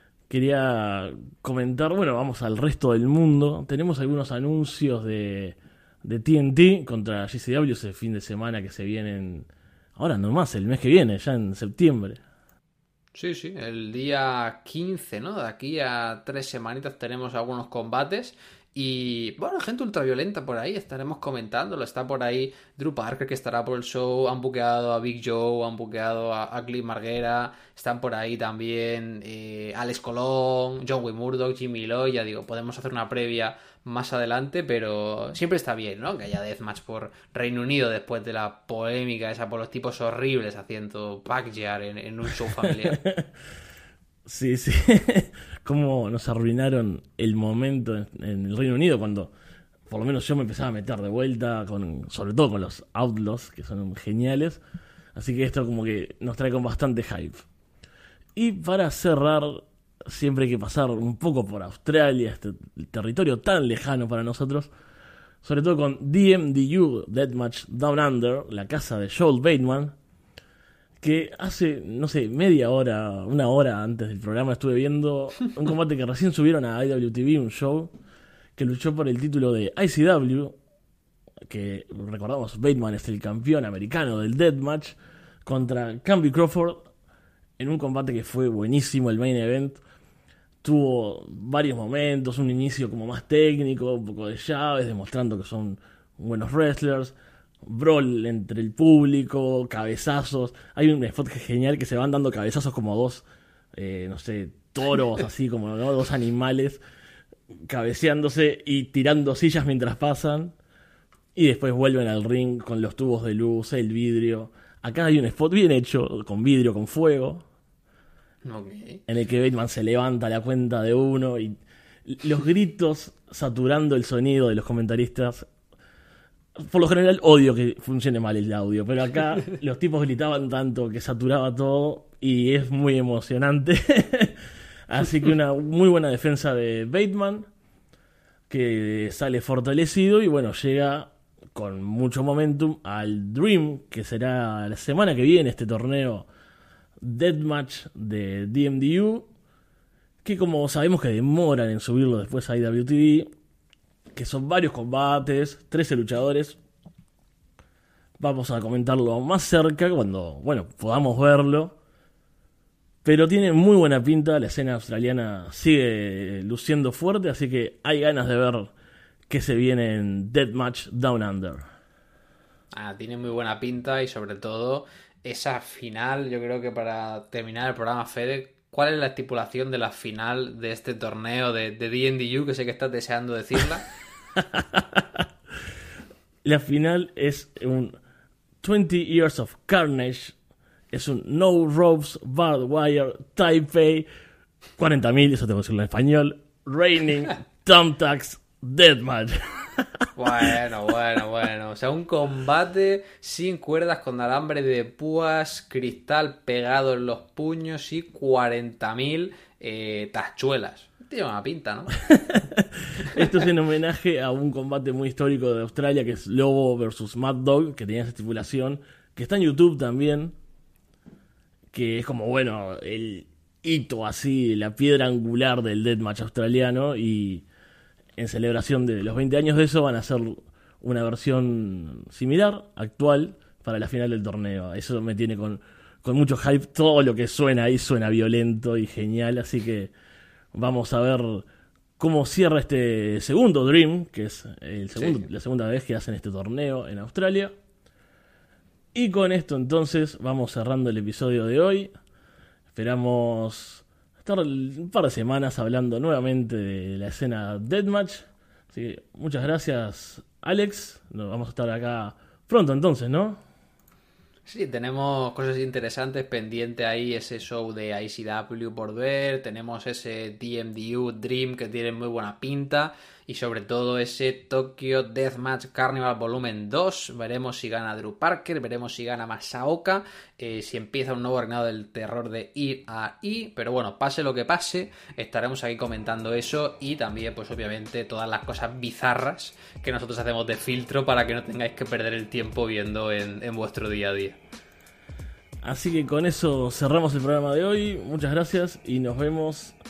quería comentar, bueno, vamos al resto del mundo. Tenemos algunos anuncios de, de TNT contra GCW ese fin de semana que se vienen, ahora nomás, el mes que viene, ya en septiembre. Sí, sí, el día 15, ¿no? De aquí a tres semanitas tenemos algunos combates. Y bueno, gente ultraviolenta por ahí, estaremos comentándolo. Está por ahí Drew Parker que estará por el show, han buqueado a Big Joe, han buqueado a, a Cliff Marguera, están por ahí también eh, Alex Colón, John Wayne Murdoch, Jimmy Lloyd. Ya digo, podemos hacer una previa más adelante, pero siempre está bien, ¿no? Que haya deathmatch por Reino Unido después de la polémica esa por los tipos horribles haciendo backyard en, en un show familiar. Sí, sí. Cómo nos arruinaron el momento en, el Reino Unido cuando por lo menos yo me empezaba a meter de vuelta, con, sobre todo con los Outlaws, que son geniales. Así que esto como que nos trae con bastante hype. Y para cerrar, siempre hay que pasar un poco por Australia, este territorio tan lejano para nosotros. Sobre todo con DMDU, Deathmatch Down Under, la casa de Joel Bateman. Que hace, no sé, media hora, una hora antes del programa estuve viendo un combate que recién subieron a IWTV, un show que luchó por el título de ICW, que recordamos, Bateman es el campeón americano del Deathmatch, contra Camby Crawford, en un combate que fue buenísimo, el main event. Tuvo varios momentos, un inicio como más técnico, un poco de llaves, demostrando que son buenos wrestlers. Brawl entre el público, cabezazos. Hay un spot que es genial que se van dando cabezazos como dos, eh, no sé, toros, así como ¿no? dos animales cabeceándose y tirando sillas mientras pasan. Y después vuelven al ring con los tubos de luz, el vidrio. Acá hay un spot bien hecho, con vidrio, con fuego. En el que Bateman se levanta la cuenta de uno y los gritos saturando el sonido de los comentaristas. Por lo general odio que funcione mal el audio, pero acá los tipos gritaban tanto que saturaba todo y es muy emocionante. Así que una muy buena defensa de Bateman, que sale fortalecido y bueno, llega con mucho momentum al Dream, que será la semana que viene este torneo Deathmatch de DMDU, que como sabemos que demoran en subirlo después a IWTV, que son varios combates, 13 luchadores. Vamos a comentarlo más cerca cuando, bueno, podamos verlo. Pero tiene muy buena pinta, la escena australiana sigue luciendo fuerte, así que hay ganas de ver qué se viene en Deathmatch Down Under. Ah, tiene muy buena pinta y sobre todo esa final, yo creo que para terminar el programa, Fede, ¿cuál es la estipulación de la final de este torneo de, de D&DU que sé que estás deseando decirla? La final es un 20 Years of Carnage, es un No Ropes Barbed Wire Taipei 40.000, eso tengo que decirlo en español, Raining Thumbtacks Deathmatch. Bueno, bueno, bueno. O sea, un combate sin cuerdas con alambre de púas, cristal pegado en los puños y 40.000 eh, tachuelas. Tiene una pinta, ¿no? Esto es en homenaje a un combate muy histórico de Australia que es Lobo versus Mad Dog, que tenía esa estipulación, que está en YouTube también, que es como, bueno, el hito así, la piedra angular del deathmatch australiano y en celebración de los 20 años de eso van a hacer una versión similar, actual, para la final del torneo. Eso me tiene con, con mucho hype. Todo lo que suena ahí suena violento y genial, así que vamos a ver cómo cierra este segundo Dream, que es el segundo, Sí. la segunda vez que hacen este torneo en Australia. Y con esto entonces vamos cerrando el episodio de hoy. Esperamos estar un par de semanas hablando nuevamente de la escena Deathmatch. Así que muchas gracias Alex. Nos vamos a estar acá pronto entonces, ¿no? Sí, tenemos cosas interesantes pendiente ahí, ese show de ICW por ver, tenemos ese DMDU Dream que tiene muy buena pinta y sobre todo ese Tokyo Deathmatch Carnival Volumen 2, veremos si gana Drew Parker, veremos si gana Masaoka, eh, si empieza un nuevo reinado del terror de I a I, pero bueno, pase lo que pase, estaremos aquí comentando eso y también pues obviamente todas las cosas bizarras que nosotros hacemos de filtro para que no tengáis que perder el tiempo viendo en, en vuestro día a día. Así que con eso cerramos el programa de hoy. Muchas gracias y nos vemos